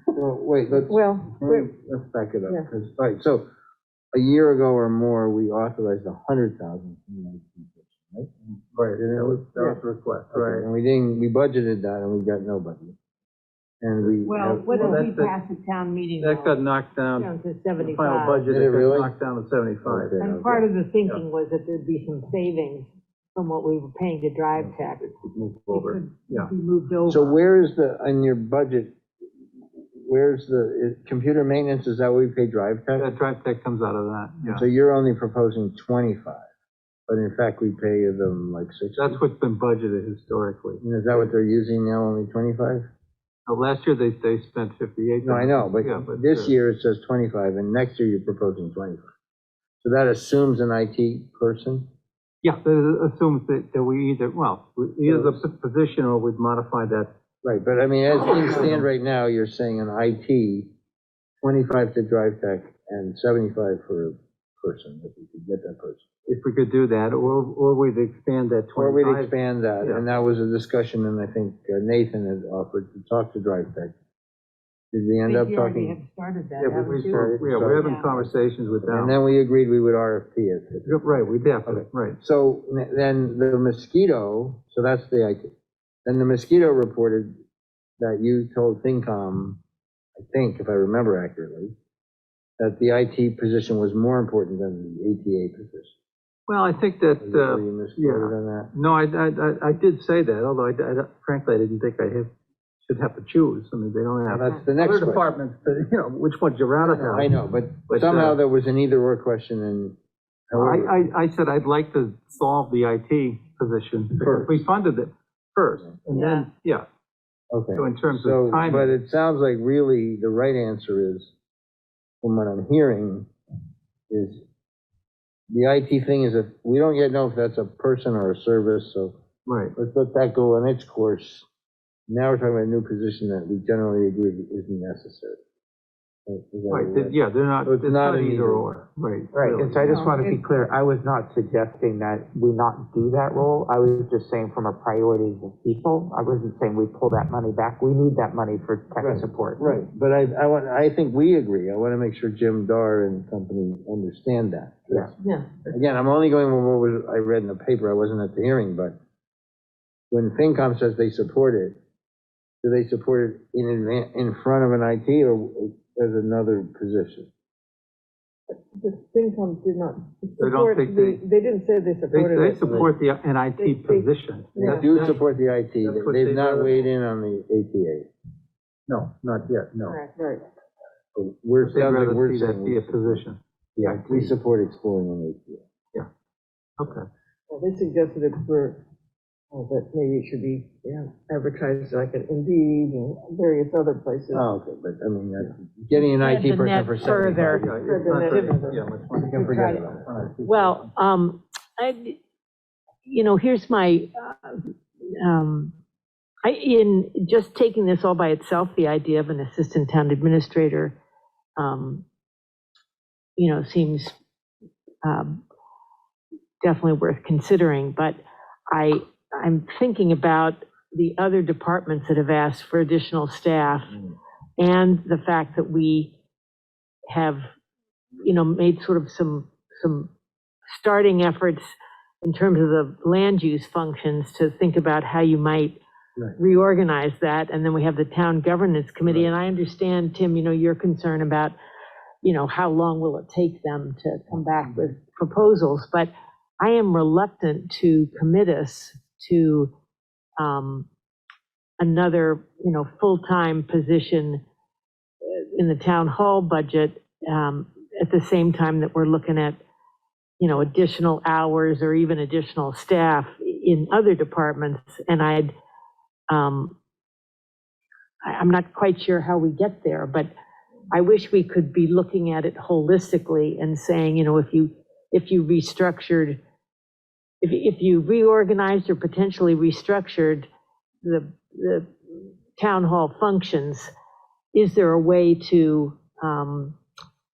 Well, wait, let's, Well, we're- let's back it up, Yeah. 'cause, all right, so, a year ago or more, we authorized a hundred thousand from the IT position, right? Right, and that was- that was the request, Okay, And we didn't, we budgeted that, and we got nobody, and we. Well, have- what Well, did that's we the- pass at town meeting? That though? got knocked down, Down to the 75. final budget, Did it it got really? knocked down to seventy-five. Okay, And okay. part of the thinking was that there'd be some savings from what we were paying to drive tax. It Move could over, yeah. Be moved So over. where is the, in your budget, where's the, is- computer maintenance, is that what we pay drive tech? That drive tech comes out of that, So yeah. you're only proposing twenty-five, but in fact, we pay them like six. That's what's been budgeted historically. Is that what they're using now, only twenty-five? Now, last year, they, they spent fifty-eight. No, I know, but Yeah, but, this uh, year it says twenty-five, and next year you're proposing twenty-five. So that assumes an IT person? Yeah, that assumes that, that we either, well, we- either the position or we'd modify that. Right, but I mean, as things stand right now, you're saying an IT, twenty-five to drive tech, and seventy-five for a person, if we could get that person. If we could do that, or, or we'd expand that Or we'd twenty-five. expand that, yeah. and that was a discussion, and I think uh, Nathan had offered to talk to drive tech. Did we I end think up you already have talking? started that, Yeah, we- haven't we- you? started. yeah, we're having Yeah. conversations with And them. then we agreed we would RFP it. Yep, Right, we definitely, right. So n- then the mosquito, so that's the idea. Then the mosquito reported that you told ThinkCom, I think, if I remember accurately, that the IT position was more important than the ATA position. Well, I think that, Is that where uh, you misquoted yeah. on that? no, I, I, I- I did say that, although I, I frankly, I didn't think I had- should have to choose. I mean, they don't have. That's the Other next question. departments, but, you know, which one's your round of I know, but But, somehow uh, there was an either-or question and. I, I, I said I'd like to solve the IT position, because First. we funded it first, and then, yeah, Okay. so in terms So, of timing. but it sounds like really the right answer is, from what I'm hearing, is the IT thing is a, we don't yet know if that's a person or a service, so Right, let's let that go on its course. Now we're talking about a new position that we generally agree isn't necessary. Is that right, right? th- yeah, they're not, So it's it's not not an either. either or, right. Right, really. and so I just want to be clear, I was not suggesting that we not do that role. I was just saying from a priorities of people, I wasn't saying we pull that money back. We need that money for Right, tech support. Right, but I, I want, I think we agree. I want to make sure Jim Dar and company understand that. Yeah. Yeah. Again, I'm only going with what was, I read in the paper, I wasn't at the hearing, but when FinCom says they support it, do they support it in advan, in front of an IT or as another position? the FinCom did not don't support, think the- they- they didn't say they They, supported it. they support the, an They- they- IT position. Yeah. They do support the IT, That's what They- they've they not voted. weighed in on the ATA. No, not yet, no. Correct, right. But We're, They'd sounds like rather we're see that saying, be a we support- position. yeah, we support exploring an ATA. Okay, Well, They suggested it for, oh, that maybe it should be, you know, advertised like an Indeed and various other places. Oh, okay, but I mean, that's, getting an IT the person net for further. seventy-five. yeah, For it's the not next- very- yeah, much more. We can forget about it. Well, um, I, you know, here's my, uh, um, I, in just taking this all by itself, the idea of an assistant town administrator, um, you know, seems, um, definitely worth considering, but I, I'm thinking about the other departments that have asked for additional staff and the fact that we have, you know, made sort of some, some starting efforts in terms of the land use functions to think about how you might Right. reorganize that. And then we have the town governance committee. And I understand, Tim, you know, your concern about, you know, how long will it take them to come back with proposals? But I am reluctant to commit us to um, another, you know, full-time position uh, in the town hall budget um, at the same time that we're looking at you know, additional hours or even additional staff in other departments, and I'd, um, I, I'm not quite sure how we get there, but I wish we could be looking at it holistically and saying, you know, if you, if you restructured, if, if you reorganized or potentially restructured the, the town hall functions, is there a way to, um,